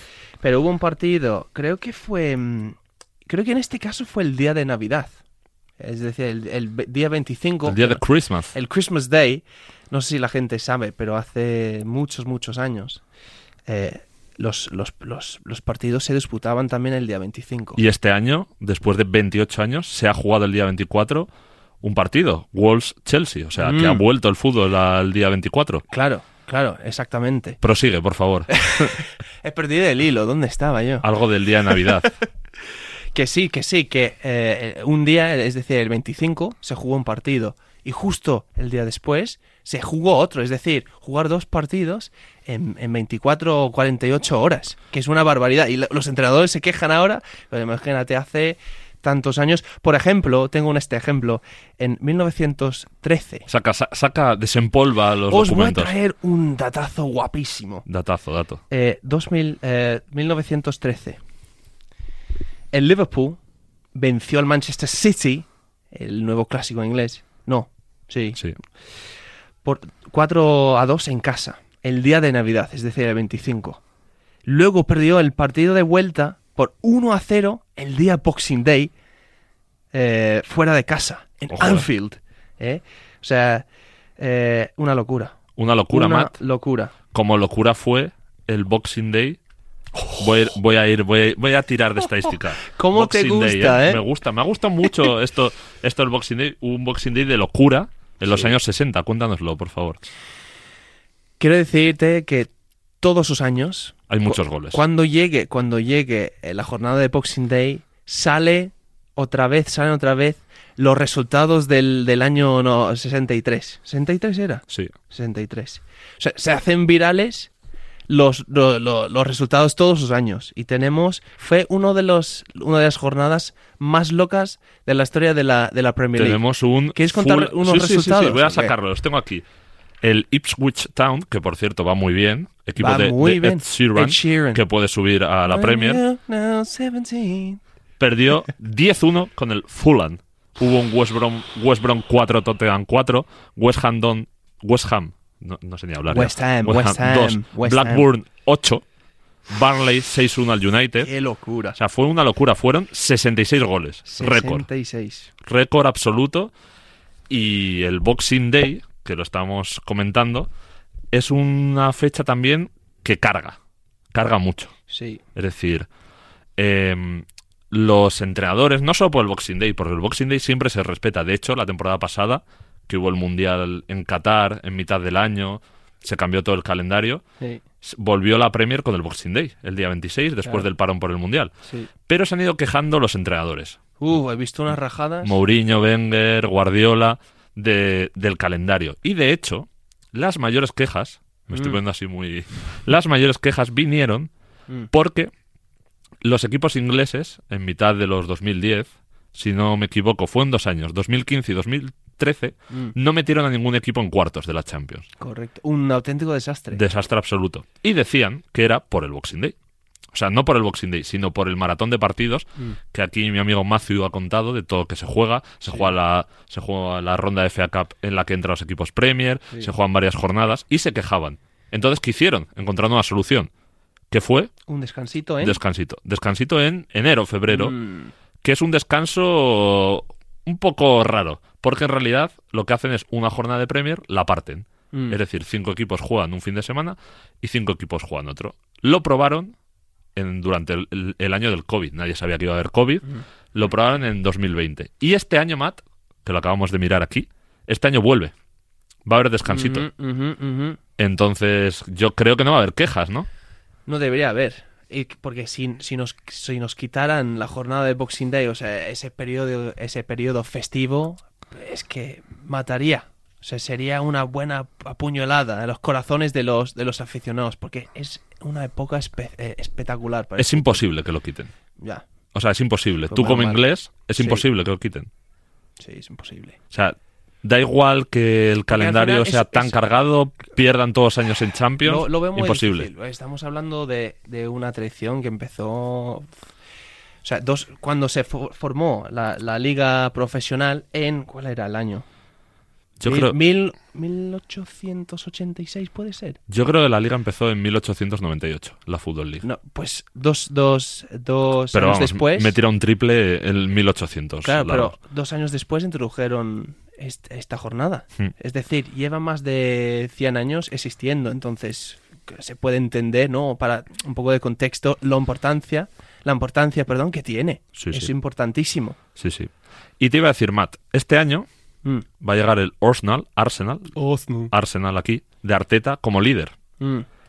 Pero hubo un partido, creo que fue... mm, Creo que en este caso fue el día de Navidad. Es decir, el, el ve- día 25... El día de Christmas. el Christmas Day, no sé si la gente sabe, pero hace muchos, muchos años, eh, los, los- los- los partidos se disputaban también el día 25. Y este año, después de 28 años, se ha jugado el día 24 un partido, Wolves-Chelsea. O sea, que Mm. ha vuelto el fútbol al día 24. Claro, claro, exactamente. Prosigue, por favor. He perdido el hilo, ¿dónde estaba yo? Algo del día de Navidad. Que sí, que sí, que eh, un día, es decir, el 25, se jugó un partido y justo el día después se jugó otro, es decir, jugar dos partidos en, en 24 o 48 horas, que es una barbaridad. Y lo- los entrenadores se quejan ahora, pero imagínate, hace tantos años. Por ejemplo, tengo un este ejemplo, en 1913 Saca, sa- saca desempolva los os voy a documentos. traer un datazo guapísimo. Datazo, dato. Eh, 2000, eh, 1913. El Liverpool venció al Manchester City el nuevo clásico inglés. No, sí. Sí. Por 4 a 2 en casa, el día de Navidad, es decir, el 25. Luego perdió el partido de vuelta por 1 a 0 el día Boxing Day, eh, fuera de casa, en Ojo, eh. Anfield. ¿eh? O sea, eh, una locura. Una locura, una Matt. locura. Como locura fue el Boxing Day. Voy a ir, voy a, ir- voy a, voy a tirar de estadística. ¿Cómo te Day, gusta, eh? Me gusta, me ha gustado mucho esto, esto del Boxing Day. Hubo Un Boxing Day de locura en los Sí. años 60. Cuéntanoslo, por favor. Quiero decirte que todos los años, Hay muchos goles. cuando llegue, cuando llegue eh, la jornada de Boxing Day, sale otra vez, salen otra vez los resultados del, del año no, 63. ¿63 era? Sí. 63. O sea, se hacen virales los, lo- lo- los resultados todos los años. Y tenemos, fue uno de los, una de las jornadas más locas de la historia de la, de la Premier League. Tenemos un. ¿Quieres contar full- unos Sí, sí, sí, Sí, resultados, voy o a qué? sacarlos. Los tengo aquí. El Ipswich Town, que por cierto va muy bien. Equipo Va de, muy de bien. Ed, Sheeran, Ed Sheeran. que puede subir a la Premier. Now 17. Perdió 10-1 con el Fulham. Hubo un West Brom, West Brom 4, Tottenham 4. West Ham, don- West Ham no, no sé ni hablar. ya. West Ham, West Ham, 2, West Ham. Blackburn 8. Barnley 6-1 al United. Qué locura. O sea, fue una locura. Fueron 66 goles. Récord. 66. récord absoluto. Y el Boxing Day, que lo estamos comentando, es una fecha también que carga. Carga mucho. Sí. Es decir, em, los entrenadores, no solo por el Boxing Day, porque el Boxing Day siempre se respeta. De hecho, la temporada pasada, que hubo el Mundial en Qatar, en mitad del año, se cambió todo el calendario, Sí, s- volvió la Premier con el Boxing Day, el día 26, después Claro. del parón por el Mundial. sí. Pero se han ido quejando los entrenadores. Uh, he visto unas rajadas. Mourinho, Wenger, Guardiola, de- del calendario. Y de hecho, las mayores quejas, me estoy Mm. poniendo así muy... Las mayores quejas vinieron Mm. porque los equipos ingleses, en mitad de los 2010, si no me equivoco, fue en dos años, 2015 y 2013, Mm. no metieron a ningún equipo en cuartos de la Champions. Correcto. Un auténtico desastre. Desastre absoluto. Y decían que era por el Boxing Day. O sea, no por el Boxing Day, sino por el maratón de partidos Mm. que aquí mi amigo Matthew ha contado de todo lo que se juega. Se juega la se juega la ronda de FA Cup en la que entran los equipos Premier, Sí. se juegan varias jornadas y se quejaban. Entonces, ¿qué hicieron? Encontraron una solución, que fue Un descansito, ¿eh? descansito. Descansito en enero, febrero, Mm. que es un descanso un poco raro, porque en realidad lo que hacen es una jornada de Premier, la parten. Mm. Es decir, cinco equipos juegan un fin de semana y cinco equipos juegan otro. Lo probaron en- durante el, el- el año del COVID. Nadie sabía que iba a haber COVID. Mm. Lo probaron en 2020. Y este año, Matt, que lo acabamos de mirar aquí, este año vuelve. Va a haber descansito. Ujú, ujú, ujú. Entonces, yo creo que no va a haber quejas, ¿no? No debería haber. Y que- Porque si, si, nos, si nos quitaran la jornada de Boxing Day, o sea, ese periodo, ese periodo festivo, es que mataría. O sea, sería una buena apuñalada en los corazones de los, de los aficionados, porque es una época espe- eh, espectacular. Para este Es imposible que lo quiten. Ya, O sea, es imposible. Pues Tú menos como mal. inglés, es Sí. imposible que lo quiten. sí, es imposible. O sea, da igual que el calendario final sea es- tan es- cargado, pierdan todos años en Champions. Lo, lo veo muy imposible. difícil. ¿eh? Estamos hablando de, de una traición que empezó. O sea, dos, cuando se fo- formó la, la liga profesional en. ¿Cuál era el año? Yo Mil- creo, mil- 1886, ¿puede ser? yo creo que la liga empezó en 1898, la Football League. No, pues dos, dos, dos pero años vamos, después. me tira un triple en 1800. claro, la pero verdad. dos años después introdujeron est- esta jornada. Hmm. Es decir, lleva más de 100 años existiendo, entonces que se puede entender, ¿no? Para un poco de contexto, la importancia, la importancia, perdón, que tiene. Sí, es sí. importantísimo. Sí, sí. Y te iba a decir, Matt, este año Mm. va a llegar el Arsenal, Arsenal, Arsenal aquí, de Arteta como líder. Mm.